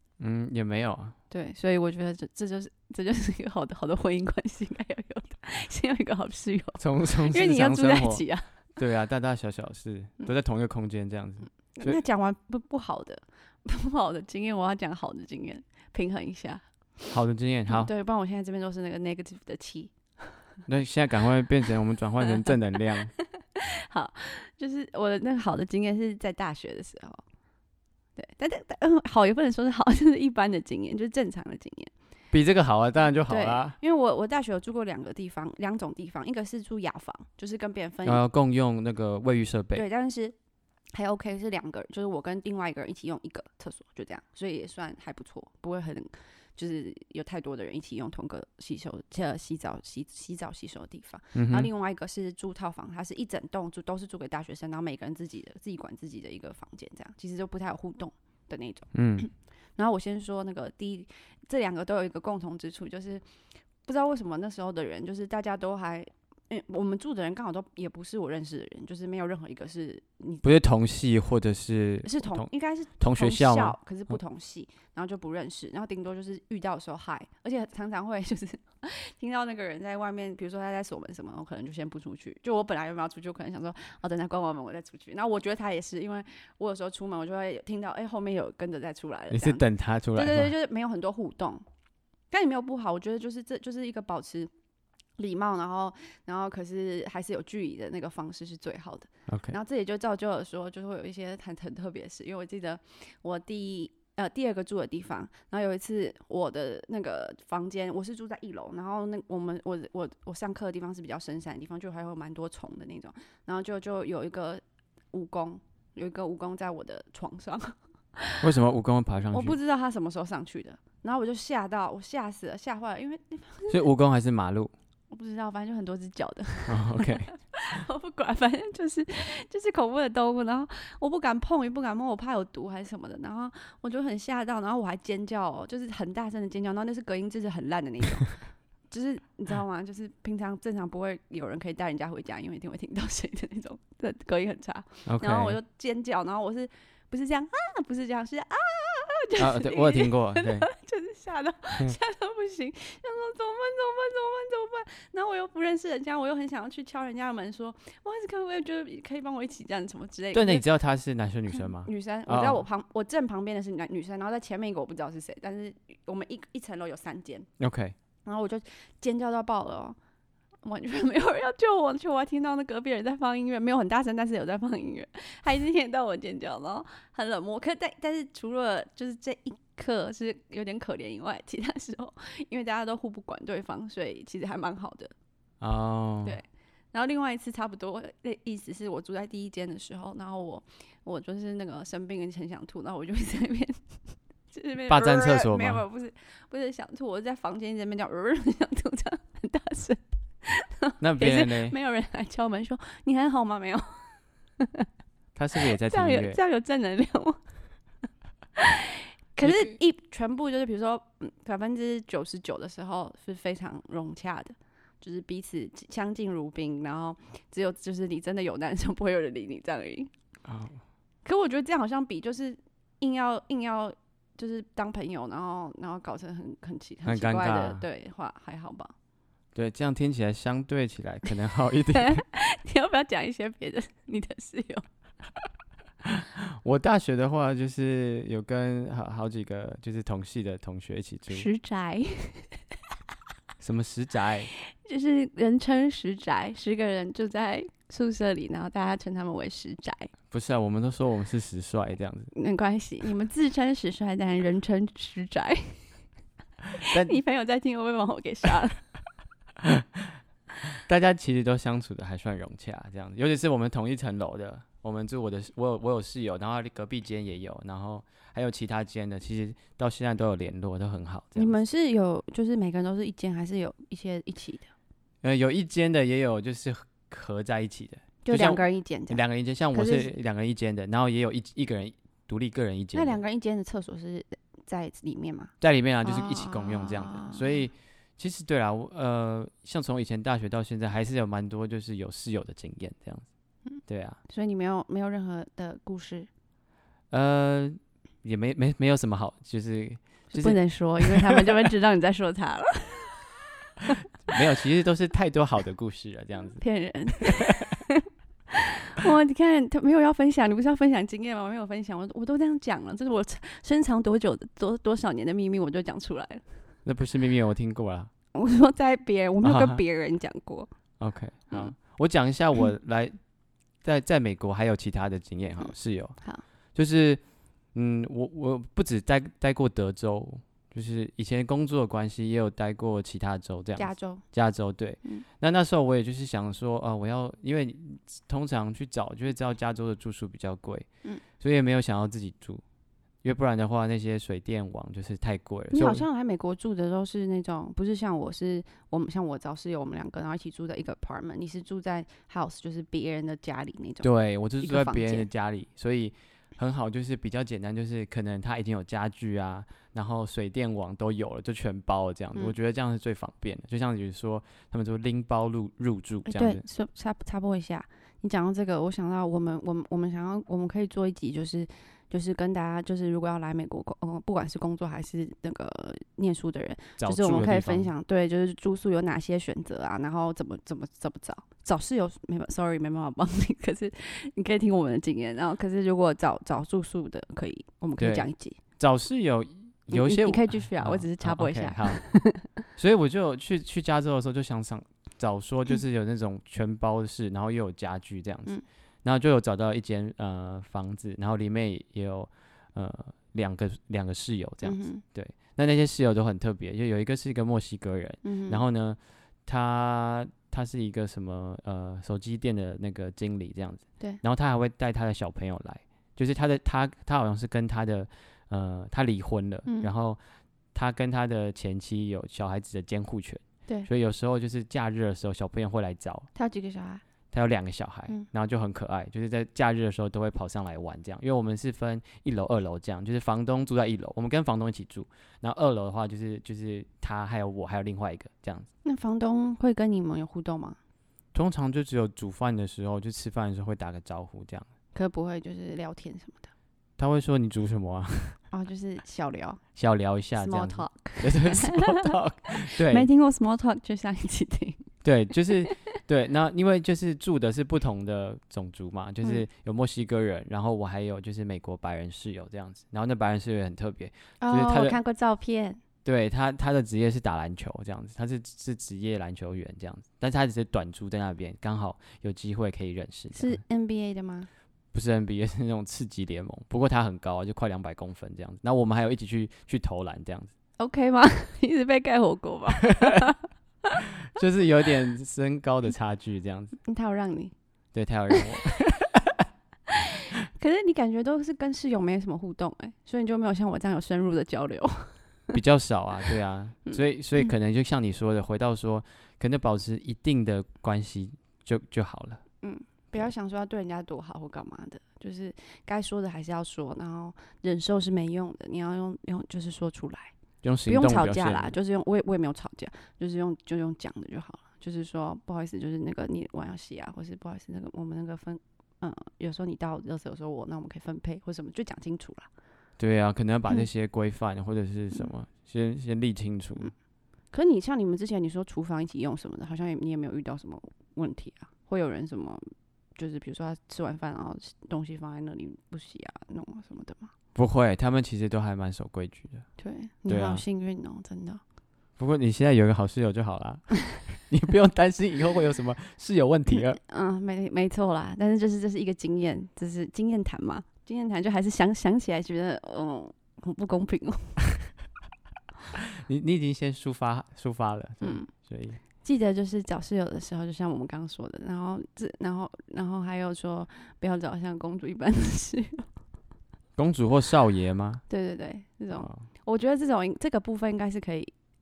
嗯，也没有啊，对，所以我觉得这这就是这就是一个好的好的婚姻关系应该要有的，先有一个好室友，从从因为日你要常住生在一活，起啊。 对啊，大大小小事嗯都在同一个空间这样子，所以那讲完不不好的 不好的经验，我要讲好的经验，平衡一下。好的经验，嗯好，对，不然我现在这边都是那个 negative 的气，那现在赶快变成我们转换成正能 量，就是我的那个好的经验是在大学的时候，对，但但但嗯，好也不能说是好， 就是一般的经验，就是正常的经验。比这个好啊，当然就好对啦，因为我我大学有住过两个地方，两种地方，一个是住雅房，就是跟别人分，然后共用那个卫浴设备，对，但是还 OK 是两个人，就是我跟另外一个人一起用一个厕所，就这样，所以也算还不错，不会很就是有太多的人一起用同个洗手、呃洗澡、洗洗澡、洗手的地方。嗯然后哼，另外一个是住套房，它是一整栋住都是住给大学生，然后每个人自己的自己管自己的一个房间，这样其实就不太有互动的那种。嗯，然后我先说那个第一，这两个都有一个共同之处，就是不知道为什么那时候的人，就是大家都还，嗯，我们住的人刚好都也不是我认识的人，就是没有任何一个是你不是同系或者是是同同应该是同学校吗？嗯可是不同系，然后就不认识，然后顶多就是遇到的时候嗨，而且常常会 就是听到那个人在外面，比如说他在锁门什么，我可能就先不出去。就我本来有没有出去，我可能想说，哦，等他关完门我再出去。然后我觉得他也是，因为我有时候出门我就会听到，哎、后面有跟着再出来了，你这是样子等他出来对吗，对对，就是没有很多互动，但也没有不好。我觉得就是这就是一个保持礼貌，然后然后可是还是有距离的那个方式是最好的。 OK，然后这也就造就了说，就是会有一些很很特别的事，因为我记得我第一呃第二个住的地方，然后有一次我的那个房间，我是住在一楼，然后那我们我我我上课的地方是比较深山的地方，就还有蛮多虫的那种，然后就就有一个蜈蚣，有一个蜈蚣在我的床上，为什么蜈蚣会爬上去？我不知道它什么时候上去的，然后我就吓到，我吓死了，吓坏了，因为所以蜈蚣还是马路、我不知道，反正就很多只脚的。哦、，OK， 我不管，反正就是就是恐怖的动物，然后我不敢碰，也不敢摸，我怕有毒还是什么的，然后我就很吓到，然后我还尖叫哦，就是很大声的尖叫，然后那是隔音就是很烂的那种， 就是你知嗯道吗？就是平常正常不会有人可以带人家回家，因为一定会听到声音的那种，这隔音很差。 OK，然后我就尖叫，然后我是不是这样啊？不是这样，是啊，就是、啊，对我有听 过，对，就是吓到嗯吓到不行，想说怎么办怎么办怎么办怎么办？然后我又不认识人家，我又很想要去敲人家的门说，不好意思，可不可以就是可以帮我一起这样什么之类的。对，那因你为知道他是男生女生吗？女生，我知道哦我旁、我正旁边的是男女生，然后在前面一个我不知道是谁，但是我们一一层楼有三间， OK，然后我就尖叫到爆了哦、 完全没有人要救我，就我还听到那隔壁人在放音乐，没有很大声，但是有在放音乐，他一直听得到我尖叫，然后很冷漠。可但但是除了就是这一刻是有点可怜以外，其他时候因为大家都互不管对方，所以其实还蛮好的。哦，对然后另外一次差不多的意思是我住在第一间的时候，然后我我就是那个生病很想吐，然后我就一直在那边 就是那边呃霸占厕所没有吗没有不是不是想吐，我是在房间一直在那边叫、呃、想吐这样很大 声，那别也是人呢？没有人来敲门说你还好 吗？没有，他是不是也在这听样音有乐这？样有正能量吗？ 可是一，全部就是比如说百分之九十九的时候是非常融洽的，就是彼此相敬如宾，然后只有就是你真的有难的时候不会有人理你这样而已。哦可我觉得这样好像比就是硬要硬要就是当朋友，然后然后搞成很很奇很奇尴怪的尬对话还好吧？ 对，这样听起来相对起来可能好一点。你要不要讲一些别的你的室友？ 我大学的话，就是有跟好好几个就是同系的同学一起住，石宅什么十宅，就是人称石宅，十个人住在宿舍里，然后大家称他们为石宅，不是啊，我们都说我们是十帅这样 子，没关系，你们自称石帅，但人称石宅。 但你朋友在听会不会把我给杀了？大家其实都相处的还算融洽，这样子，尤其是我们同一层楼的，我们住我的，我有我有室友，然后隔壁间也有，然后还有其他间的，其实到现在都有联络，都很好。这你样子们是有就是每个人都是一间，还是有一些一起的？呃有一间的也有就是合合在一起的，就就像两个人一间这样。两个人一间，像可我是是两个人一间的，然后也有一一个人独立个人一间那的，两个人一间的厕所是在里面吗？在里面啊，就是一起共用这样子。所以啊其实对啦，我呃，像从以前大学到现在，还是有蛮多就是有室友的经验这样子。对啊，所以你没有没有任何的故事、呃，也没没没有什么好，就是就是不能说，因为他们就会知道你在说他了，没有，其实都是太多好的故事了这 样子。骗人。哇，你看他没有要分享，你不是要分享经验吗？没有分享，我我都这样讲了，这是我深藏多久的多多少年的秘密，我就讲出来了。 那不是秘密，我听过啦。我说在别人，我没有啊哈跟别人讲过。 OK，好，嗯我讲一下我来 在在美国还有其他的经验哈，室友。好，就是嗯，我我不止待待过德州，就是以前工作的关系，也有待过其他州这样子加州，加州对，嗯那那时候我也就是想说，啊，我要因为通常去找就会知道加州的住宿比较贵，嗯所以也没有想要自己住，因为不然的话那些水电网就是太贵了。你所以好我像来美国住的都是那种，不是像我是我们像我找室友，我们两个然后一起住在一个 apartment，你是住在 house，就是别人的家里那种。对我就是一住个在房别人的间家里，所以很好，就是比较简单，就是可能他已经有家具啊，然后水电网都有了，就全包了这样子。我嗯觉得这样是最方便的，就像比如说他们说拎包入入住哎，这样对子，，说插插播一下，你讲到这个，我想到我们我们我们想要我们可以做一集，就是就是跟大家就是如果要来美国工，呃，不管是工作还是那个念书的人，找就是住我们的可以地分方。享，对，就是住宿有哪些选择啊，然后怎么怎么怎么找，找室友没办，sorry 没办法帮你， 可是你可以听我们的经验，然后可是如果找找住宿的可以，我们可以对讲一集，找室友你有一你些你我可以继续啊，好我只是插好播一 OK，下， 好，所以我就去去加州的时候就想想找说，就是有那种全包式，然后又有家具这样子，嗯然后就有找到一间呃房子，然后里面也有呃两个两个室友这样子。嗯那那些室友都很特别，就有一个是一个墨西哥人，嗯哼，然后呢，他他是一个什么呃手机店的那个经理这样子，对然后他还会带他的小朋友来，就是他的他他好像是跟他的呃他离婚了，嗯然后他跟他的前妻有小孩子的监护权，对所以有时候就是假日的时候小朋友会来找。他有几个小孩，他有两个小孩，嗯然后就很可爱，就是在假日的时候都会跑上来玩这样。因为我们是分一楼、二楼这样，就是房东住在一楼，我们跟房东一起住。然后二楼的话，就是就是他还有我还有另外一个这样子。那房东会跟你们有互动吗？通常就只有煮饭的时候，就吃饭的时候会打个招呼这样。可不会就是聊天什么的，他会说你煮什么啊？ 哦，就是小聊小聊一 下这样 small 子。 talk， 对对，small talk。没 对听过 small talk 就上一起听，对，就是对。那因为就是住的是不同的种族嘛，嗯就是有墨西哥人，然后我还有就是美国白人室友这样子。然后那白人室友也很特别，就是哦他，我的看过照片，对他他的职业是打篮球这样子，他是是职业篮球员这样子，但是他只是短租在那边，刚好有机会可以认识这是样。 NBA 的吗？不是 NBA 是那种次级联盟，不过他很高啊，就快两百公分这样子。那我们还有一起去去投篮这样子， OK 吗？ 一直被盖火锅吧？ 就是有点身高的差距这样子。他有让你，对他有让我，可是你感觉都是跟室友没什么互动哎、所以你就没有像我这样有深入的交流。 比较少啊，对啊，嗯所以所以可能就像你说的，回到说，可能保持一定的关系就就好了。不要想说要对人家多好或干嘛的，就是该说的还是要说，然后忍受是没用的，你要用用就是说出来，用不行用动吵表架现啦，就是用我也我也没有吵架，就是用就用讲的就好了，就是说不好意思，就是那个你玩游戏啊，或是不好意思那个我们那个分。嗯，有时候你倒热水，有时候我，那我们可以分配或什么，就讲清楚啦。对啊，可能要把这嗯些规范或者是什么，先先理清楚。可是你像你们之前你说厨房一起用什么的，好像也你也没有遇到什么问题啊？会有人什么，就是比如说他吃完饭然后东西放在那里不洗啊，弄啊什么的吗？不会，他们其实都还蛮守规矩的。对你对啊好幸运哦，真的。不过你现在有一个好室友就好啦， 你不用担心以后会有什么室友问题 了。 嗯，没没错啦，但是就是这是一个经验，这是经验谈嘛，经验谈就还是想想起来觉得，嗯，很不公平哦。你你已经先抒发抒发了，嗯嗯，所以记得就是找室友的时候，就像我们刚刚说的，然后这，然后，然后还有说不要找像公主一般的室友。公主或少爷吗？ 对对对，这种哦我觉得这种应这个部分应该是可以